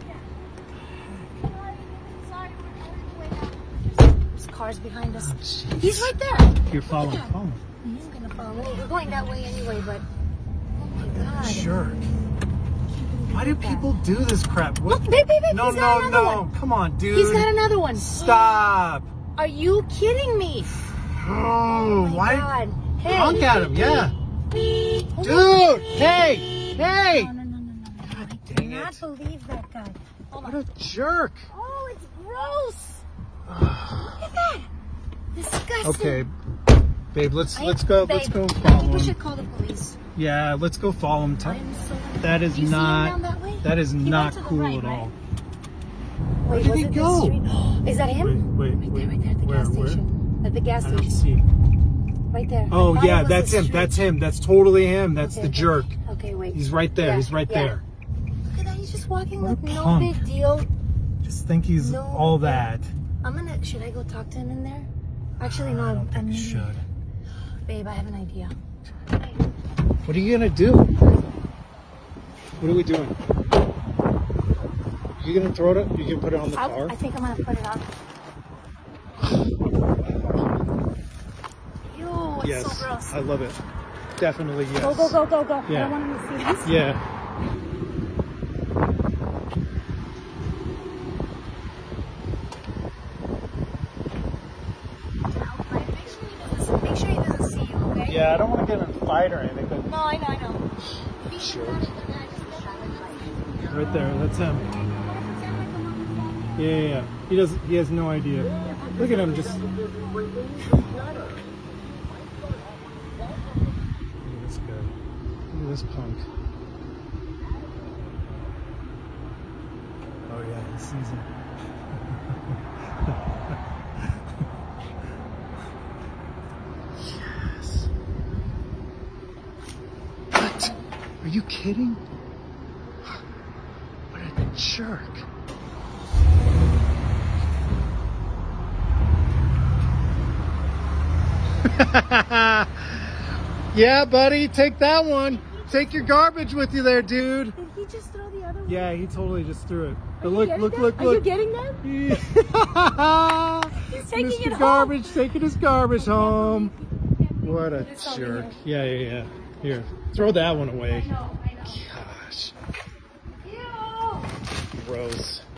There's cars behind us. Oh, jeez. He's right there. You're following, following. He's gonna follow me. We're going that way anyway, but oh my god. Jerk. Why do people do this crap? What? Look, babe, babe, babe, no, no, no! one. Come on, dude. He's got another one. Stop! Are you kidding me? Oh, my why? god. Hey. Honk at him, yeah. Oh Dude! Hey! Hey! No, no, no, no, no. God I dang cannot it. believe that guy. Hold What a jerk! Oh, it's gross. Look at that. Disgusting. Okay, babe, let's I- let's go. babe, let's go I follow think we him. should call the police. Yeah, let's go follow him. Tell- I'm so. That is you not. down that way? That is He not cool right, at right? all. Where did he go? Is that him? Wait, wait, wait, there, right there at the where, gas where? station. At the gas station. I don't station. see. Right there. Oh I thought it yeah, that's him. street. That's him. That's totally him. That's Okay, the okay. jerk. Okay, wait. He's right there. Yeah, He's right yeah. there. Look at that. He's just walking What a like no big deal. Just think he's No. all that. I'm gonna. Should I go talk to him in there? Actually, no. I don't think I'm you should. Babe, I have an idea. What are you gonna do? What are we doing? You gonna throw it? Up? You can put it on the I, car. I think I'm gonna put it on. Ew, it's yes, so gross. I love it. Definitely yes. Go, go, go, go, go. I Yeah. don't want him to see this. Yeah. Make sure he doesn't, make sure he doesn't see you, okay? Yeah, I don't want to get in a fight or anything, but No, I know, I know. Sure. right there, that's him. Yeah, yeah, yeah. He does. He has no idea. Look at him, just. Look at this guy. Look at this punk. Oh yeah, he sees him. yes. What? Are you kidding? What a jerk. yeah, buddy, take that one. Take your garbage with you there, dude. Did he just throw the other one? Yeah, he totally just threw it. Are But you look, getting look, that? look, Are look. you getting that? He's taking Mr. it home. Garbage taking his garbage home. What a jerk. Yeah, yeah, yeah. Here, throw that one away. I know, I know. Gosh, Ew. gross.